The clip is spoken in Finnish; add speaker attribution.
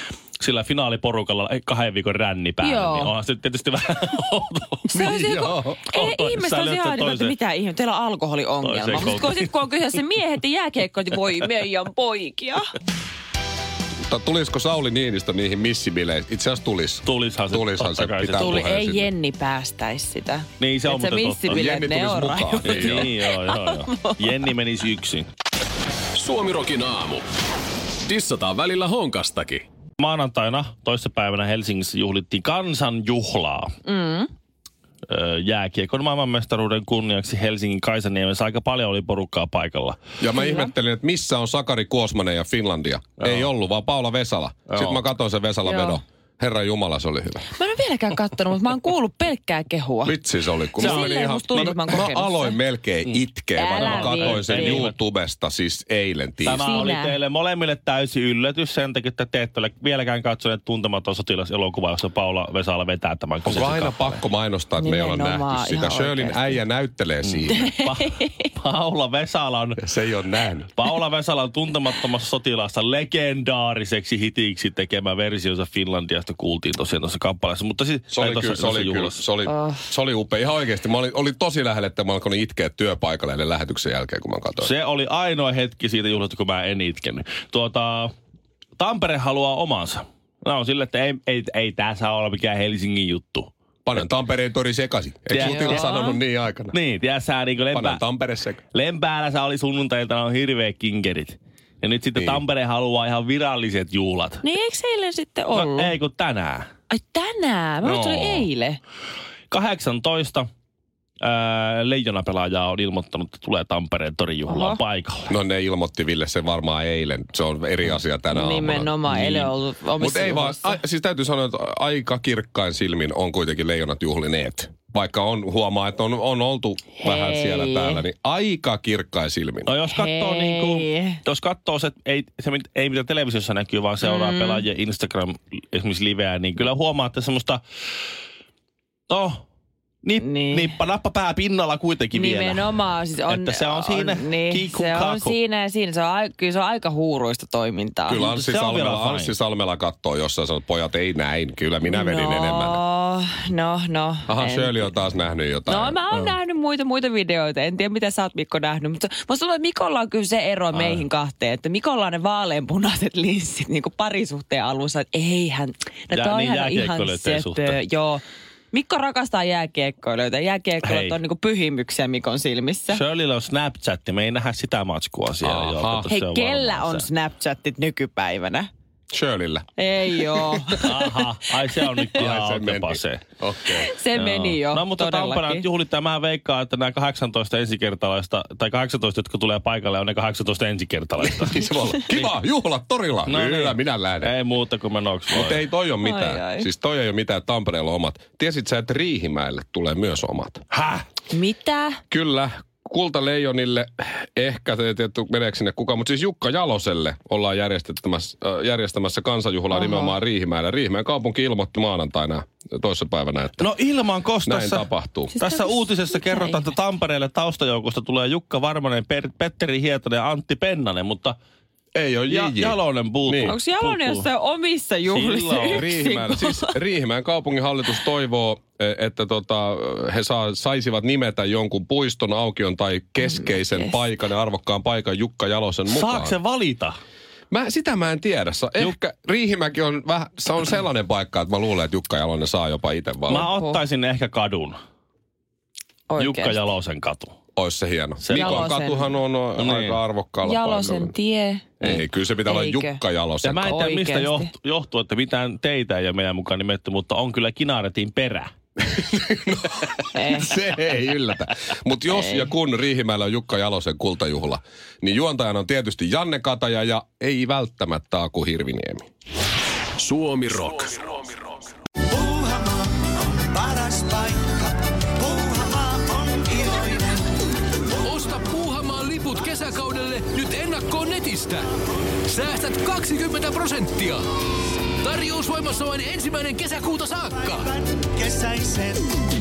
Speaker 1: sillä finaaliporukalla eh, kahden viikon ränni päälle,
Speaker 2: Joo.
Speaker 1: niin onhan se tietysti vähän outoa.
Speaker 2: Se on se, kun, ei
Speaker 1: Toi-
Speaker 2: ihmiset
Speaker 1: sä
Speaker 2: on
Speaker 1: löydät
Speaker 2: ihan että
Speaker 1: toisen-
Speaker 2: mitä ihme, teillä on
Speaker 1: Toisen
Speaker 2: alkoholiongelma. Mutta kun,
Speaker 1: koukun.
Speaker 2: sit, kun on kyseessä miehet ja jääkeikko, niin voi meidän poikia.
Speaker 3: Mutta tulisiko Sauli Niinistö niihin missibileihin? Itse asiassa tulis.
Speaker 1: Tulishan se,
Speaker 3: Tulishan se,
Speaker 1: totta kai se
Speaker 3: pitää
Speaker 1: tuli.
Speaker 2: Tuli,
Speaker 3: puheen
Speaker 2: ei
Speaker 3: sinne.
Speaker 2: Jenni päästäisi sitä.
Speaker 1: Niin, se on
Speaker 2: Et sä
Speaker 1: muuten totta.
Speaker 2: missibileet,
Speaker 3: Jenni
Speaker 2: ne
Speaker 3: tulisi
Speaker 2: on
Speaker 3: mukaan.
Speaker 2: rajut.
Speaker 3: Niin joo.
Speaker 1: Niin, joo, joo, joo. Jenni menisi yksin.
Speaker 4: Suomirokin aamu. Tissataan välillä honkastakin.
Speaker 1: Maanantaina toissapäivänä Helsingissä juhlittiin kansanjuhlaa. Mm. Jääkiekon maailmanmestaruuden kunniaksi Helsingin Kaisaniemessä aika paljon oli porukkaa paikalla.
Speaker 3: Ja mä ihmettelin, että missä on Sakari Kuosmanen ja Finlandia. Joo. Ei ollut, vaan Paula Vesala. Joo. Sitten mä katsoin sen Vesalan
Speaker 2: Joo.
Speaker 3: vedon. Herra Jumala, se oli hyvä.
Speaker 2: Mä en ole vieläkään kattonut, mutta mä oon kuullut pelkkää kehua.
Speaker 3: Vitsi se oli. Kun
Speaker 2: Se
Speaker 3: mä,
Speaker 2: on
Speaker 3: menin
Speaker 2: silleen
Speaker 3: ihan,
Speaker 2: musta tuntuu,
Speaker 3: mä,
Speaker 2: että mä oon
Speaker 3: mä
Speaker 2: kokenut
Speaker 3: aloin
Speaker 2: sen.
Speaker 3: melkein itkeä, vaan
Speaker 2: Älä
Speaker 3: mä katsoin sen
Speaker 2: viitti.
Speaker 3: YouTubesta siis eilen
Speaker 1: Tämä
Speaker 3: tiistaina.
Speaker 2: Sinä.
Speaker 1: oli teille molemmille täysi yllätys sen takia, että te ette ole vieläkään katsoneet tuntematon sotilaselokuvaa, jossa Paula Vesala vetää tämän
Speaker 3: Onko
Speaker 1: kyseisen
Speaker 3: aina pakko mainostaa, että me ei olla
Speaker 2: Nimenomaan,
Speaker 3: nähty sitä?
Speaker 2: ihan
Speaker 3: Shirleyn
Speaker 2: oikeasti.
Speaker 3: äijä näyttelee siinä.
Speaker 1: kappaleen. Paula Vesalan
Speaker 3: Se ei ole nähnyt.
Speaker 1: Paula Vesalan tuntemattomassa sotilaassa legendaariseksi hitiksi tekemä versionsa Finlandiasta kuultiin tosiaan tuossa kappaleessa. Mutta siis,
Speaker 3: Se oli,
Speaker 1: tai
Speaker 3: kyllä,
Speaker 1: tuossa-
Speaker 3: se, oli
Speaker 1: tuossa
Speaker 3: kyllä,
Speaker 1: juhlassa.
Speaker 3: se, oli,
Speaker 2: Ah.
Speaker 3: se oli upea. Ihan oikeasti. Mä olin, olin tosi lähellä, että mä alkoin itkeä työpaikalla ennen lähetyksen jälkeen, kun mä katsoin.
Speaker 1: Se oli ainoa hetki siitä juhlasta, kun mä en itkenyt. Tuota, Tampere haluaa omansa. No on sille, että ei, ei, ei tässä ole mikään Helsingin juttu.
Speaker 3: Panen Tampereen tori sekaisin. Eikö
Speaker 1: Jaa.
Speaker 3: Sutila sanonut niin aikana?
Speaker 1: Niin, tiedä sä, niin kuin
Speaker 3: Panen
Speaker 1: lempää,
Speaker 3: Tampere sekaisin.
Speaker 1: Lempäälässä oli sunnuntailta on hirveä kinkerit. Ja nyt sitten
Speaker 3: Niin.
Speaker 1: niin. Tampere haluaa ihan viralliset juhlat.
Speaker 2: Niin eikö eilen sitten ollut?
Speaker 1: No, ei kun tänään.
Speaker 2: Ai tänään? Mä no. se oli
Speaker 3: Joo.
Speaker 2: eilen.
Speaker 1: 18 ää, leijonapelaajaa on ilmoittanut, että tulee Tampereen torijuhlaan
Speaker 2: Oho.
Speaker 1: paikalle.
Speaker 3: No ne ilmoitti Ville sen varmaan eilen. Se on eri asia tänä aamuna.
Speaker 2: Nimenomaan, eilen
Speaker 1: niin.
Speaker 2: on ollut
Speaker 3: Mutta
Speaker 2: omissa
Speaker 3: ei vaan,
Speaker 2: juhlissa.
Speaker 3: a, siis täytyy sanoa, että aika kirkkain silmin on kuitenkin leijonat juhlineet. Vaikka on, huomaa, että on, on oltu Hei. vähän
Speaker 2: Hei.
Speaker 3: siellä täällä, niin aika kirkkain silmin.
Speaker 1: No jos katsoo,
Speaker 2: Hei.
Speaker 1: niin kuin, jos katsoo se, ei, se, mit- ei mitä televisiossa näkyy, vaan seuraa mm. pelaajien Instagram esimerkiksi liveä, niin kyllä huomaa, että semmoista, no, nip, niin.
Speaker 2: Niin.
Speaker 1: nippa, nappa pää pinnalla kuitenkin vielä.
Speaker 2: Nimenomaan. Siis on,
Speaker 1: Että se on siinä
Speaker 2: niin,
Speaker 1: kiikku
Speaker 2: se on
Speaker 1: kaaku.
Speaker 2: siinä ja siinä. Se on, ai- kyllä se on aika huuruista toimintaa.
Speaker 3: Kyllä
Speaker 1: mutta
Speaker 3: Anssi
Speaker 1: se on vielä
Speaker 3: Salmela,
Speaker 1: fine.
Speaker 3: Anssi Salmela kattoo jossain sanoo, että pojat ei näin, kyllä
Speaker 1: niin
Speaker 3: minä vedin
Speaker 2: no,
Speaker 3: enemmän.
Speaker 2: No, no.
Speaker 3: Aha,
Speaker 2: en-
Speaker 3: Shirley on taas nähnyt jotain.
Speaker 2: No mä oon nähnyt muita, muita videoita. En tiedä, mitä sä oot Mikko nähnyt, mutta musta tuntuu, että Mikolla on kyllä se ero meihin kahteen, että Mikolla on ne vaaleanpunaiset linssit niin kuin parisuhteen alussa, että eihän, no
Speaker 1: Ja-
Speaker 2: ja, toihan
Speaker 1: niin
Speaker 2: niin on ihan
Speaker 1: jääkiekkoilijoiden
Speaker 2: sepö,
Speaker 1: suhteen.
Speaker 2: joo. Mikko rakastaa jääkiekkoilijoita. Jääkiekkoilut
Speaker 1: Hei.
Speaker 2: on niin kuin pyhimyksiä Mikon silmissä.
Speaker 1: Shirleyllä on Snapchat, niin me ei nähdä sitä matskua siellä.
Speaker 3: Aha.
Speaker 1: Joo, kato,
Speaker 2: Hei,
Speaker 1: se on
Speaker 2: kellä
Speaker 1: varmaan
Speaker 2: on
Speaker 1: se.
Speaker 2: Snapchatit nykypäivänä?
Speaker 3: Shirleyllä.
Speaker 2: Ei joo.
Speaker 1: Aha, ai se on nyt ihan
Speaker 3: Ai, se meni.
Speaker 1: otepa se.
Speaker 3: Okei. Okay.
Speaker 2: Se meni jo.
Speaker 1: No mutta Tampere
Speaker 2: todellakin.
Speaker 1: nyt juhlittaa. Mä veikkaan, että nämä 18 ensikertalaista, tai 18, jotka tulee paikalle, on ne 18 ensikertalaista.
Speaker 3: Niin se voi olla. Kiva, juhlat torilla. No, Kyllä,
Speaker 1: niin.
Speaker 3: minä lähden.
Speaker 1: Ei muuta kuin menoksi
Speaker 3: Mutta ei toi ole mitään. Ai,
Speaker 2: Ai,
Speaker 3: ai.
Speaker 2: ai.
Speaker 3: Siis toi ei ole mitään, että Tampereella on omat. Tiesit sä, että Riihimäelle tulee myös omat?
Speaker 1: Häh?
Speaker 2: Mitä?
Speaker 3: Kyllä, kultaleijonille ehkä, en tiedä tu- meneekö sinne kukaan, mutta siis Jukka Jaloselle ollaan järjestettämässä, äh, järjestämässä kansanjuhlaa Aha. nimenomaan Riihimäellä. Riihimäen kaupunki ilmoitti maanantaina toissapäivänä, että
Speaker 1: No ilman
Speaker 3: näin
Speaker 1: kostassa.
Speaker 3: tapahtuu.
Speaker 2: Siis
Speaker 1: Tässä
Speaker 2: tämä-
Speaker 1: uutisessa
Speaker 2: mitä
Speaker 1: kerrotaan, että Tampereelle taustajoukosta tulee Jukka Varmanen, per, Petteri Hietanen ja Antti Pennanen, mutta
Speaker 3: Ei ole
Speaker 1: ja,
Speaker 3: JJ.
Speaker 1: Jalonen puuttuu.
Speaker 3: Niin.
Speaker 2: Onko Jalonen
Speaker 1: puuttuu.
Speaker 2: jossain omissa juhlissa
Speaker 1: Sillä on
Speaker 2: yksin?
Speaker 3: Riihimäen, siis Riihimäen kaupunginhallitus toivoo, eh, että tota, he saa, saisivat nimetä jonkun puiston, aukion tai keskeisen yes.
Speaker 2: Yes.
Speaker 3: paikan ja arvokkaan paikan Jukka Jalosen mukaan.
Speaker 1: Saako se valita?
Speaker 3: Mä, sitä mä en tiedä. Sa, ehkä Riihimäki on, vähän, se on sellainen paikka, että mä luulen, että Jukka Jalonen saa jopa itse valita.
Speaker 1: Mä ottaisin ehkä kadun.
Speaker 2: Oikeesti.
Speaker 1: Jukka Jalosen katu.
Speaker 3: Ois se hieno. Se
Speaker 1: Se-
Speaker 3: Mikon
Speaker 2: Jalosen.
Speaker 3: katuhan on o,
Speaker 1: Niin.
Speaker 3: aika arvokkaalla
Speaker 2: Jalosen
Speaker 3: paikalla.
Speaker 2: tie.
Speaker 3: Ei, kyllä se pitää olla
Speaker 2: Eikö?
Speaker 3: Jukka
Speaker 1: Ja
Speaker 3: Jalosen.
Speaker 1: mä en tiedä, mistä
Speaker 2: Oikeesti.
Speaker 1: johtuu, johtuu, että mitään teitä ei ole meidän mukaan nimetty, mutta on kyllä Kinaretin perä.
Speaker 2: Eh.
Speaker 3: Se ei yllätä. Mutta jos ei. ja kun Riihimäellä on Jukka Jalosen kultajuhla, niin juontajana on tietysti Janne Kataja ja ei välttämättä Aku Hirviniemi.
Speaker 4: Suomi Rock.
Speaker 5: Puuhamaa on paras paikka.
Speaker 6: kesäkaudelle nyt ennakkoon netistä. Säästät 20 prosenttia. Tarjous voimassa vain ensimmäinen kesäkuuta saakka.
Speaker 7: kesäisen.